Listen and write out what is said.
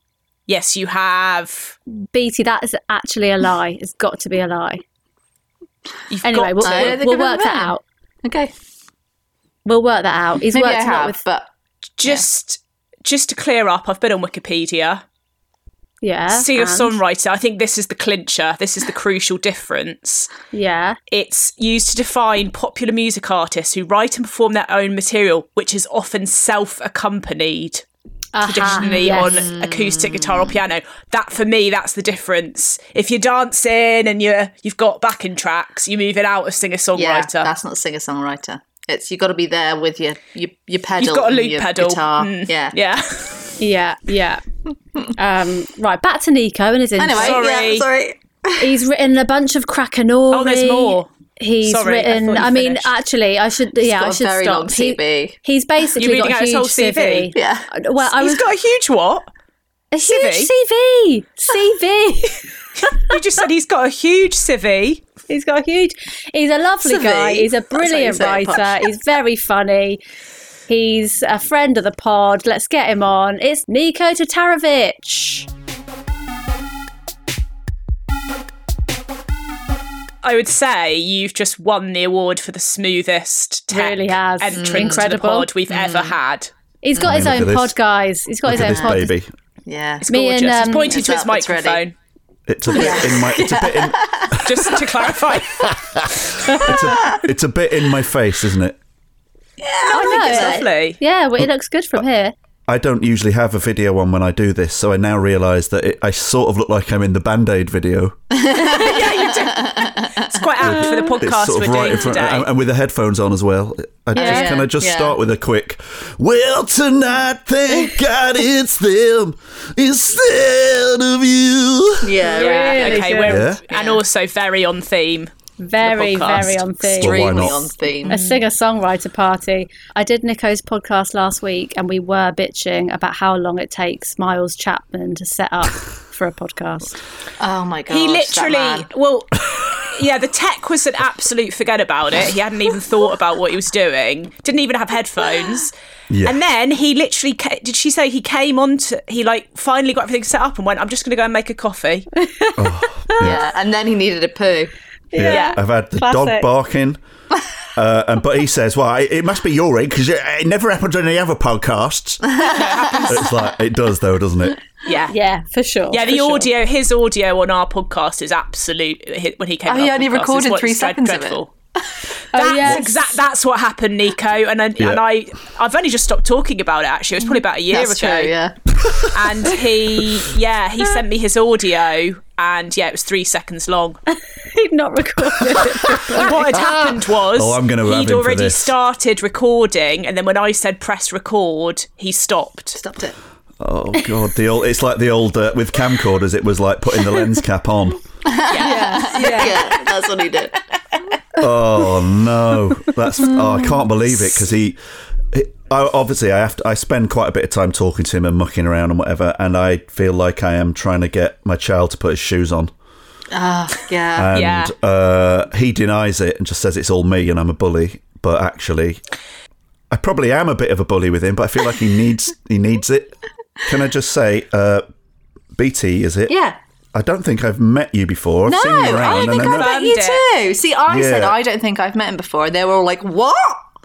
Yes, you have. Beatty, that is actually a lie. It's got to be a lie. You've Anyway, got we'll, to. I don't think we'll I've work ever that met him. out. Okay, We'll work that out. He's maybe worked I a lot have, with but just just to clear up, I've been on Wikipedia. yeah, Singer Uh, and- songwriter. I think this is the clincher. This is the crucial difference. yeah, It's used to define popular music artists who write and perform their own material, which is often self-accompanied Aha, Ah, traditionally uh-huh, yes. on acoustic guitar or piano. That for me, that's the difference. If you're dancing and you're you've got backing tracks, you move it out of singer yeah, songwriter. that's not singer songwriter. It's you got to be there with your your, your pedal, you've got a and loop your pedal. guitar. Mm, Yeah, Yeah. yeah, yeah. um, right, back to Nico and his Anyway, interest. Sorry. yeah, sorry. He's written a bunch of Krakenori. Oh, there's more. He's Sorry, I written. thought you I, mean, finished. actually, I should. Yeah, got I a should very stop. long CV. he's basically You're reading got out a his huge whole CV? Yeah. Well, I was He's got a huge what? a huge CV? CV. CV. You just said he's got a huge civvy. he's got a huge. He's a lovely CV. guy. He's a That's how you brilliant say it, posh. writer. He's very funny. He's a friend of the pod. Let's get him on. It's Nico Tatarovich. I would say you've just won the award for the smoothest tech Really has. entrance to the Incredible. pod we've Mm. ever had. He's got his look own at pod, this. guys. He's got his Look at own this pod. baby. Yeah. It's Me gorgeous. and, He's um, pointing It's to his up, it's ready. microphone, It's a bit in my. It's a bit in. just to clarify. It's a, it's a bit in my face, isn't it? I know. Oh, it's it. lovely. Yeah, well, it looks good from here. I don't usually have a video on when I do this, so I now realise that it, I sort of look like I'm in the Band Aid video. It's quite apt for the It's podcast sort we're of right doing in front, today. and, and with the headphones on as well. I just, Yeah. Can I just Yeah. start with a quick? Well, tonight, thank God it's them instead of you. Yeah, yeah, really. okay, good. we're Yeah. and also very on theme. Very, podcast. very on theme. Well, why Extremely not? on theme. A singer songwriter party. I did Nico's podcast last week and we were bitching about how long it takes Miles Chapman to set up for a podcast. Oh my god. He literally, well, yeah, the tech was an absolute forget about it. He hadn't even thought about what he was doing. Didn't even have headphones. Yeah. And then he literally ca- did. She say he came on to. He like finally got everything set up and went. I'm just going to go and make a coffee. Yeah, and then he needed a poo. Yeah. I've had the dog Classic. barking. Uh, and, but he says, "Well, it, it must be your rig because it, it never happens on any other podcasts." it's like it does, though, doesn't it? Yeah. yeah. Yeah, for sure. the for sure. audio, his audio on our podcast is absolute. hi- When he came, Oh, on he our only podcast, is recorded what three he said, seconds of it. dreadful. Oh, That's yes. exact. That's what happened, Nico. And I, Yeah. and I, I've only just stopped talking about it. Actually, it was probably about a year That's true, ago. yeah. And he, yeah, he sent me his audio, and yeah, it was three seconds long. He'd not recorded it. And what had Ah. happened was Oh, I'm gonna have him he'd for already this. started recording, and then when I said press record, he stopped. Stopped it. Oh god, the old. It's like the old uh, with camcorders. It was like putting the lens cap on. Yeah. that's what he did. Oh no, that's oh, I can't believe it because he, he- I, obviously I have to, I spend quite a bit of time talking to him and mucking around and whatever, and I feel like I am trying to get my child to put his shoes on, Yeah. and Yeah. uh, he denies it and just says it's all me and I'm a bully, but actually, I probably am a bit of a bully with him, but I feel like he needs he needs it. Can I just say, uh, BT, is it? yeah. I don't think I've met you before. I've No, seen you I around. don't think and I've know- met you Confirmed too. See, I said Yeah. I don't think I've met him before. They were all like, what?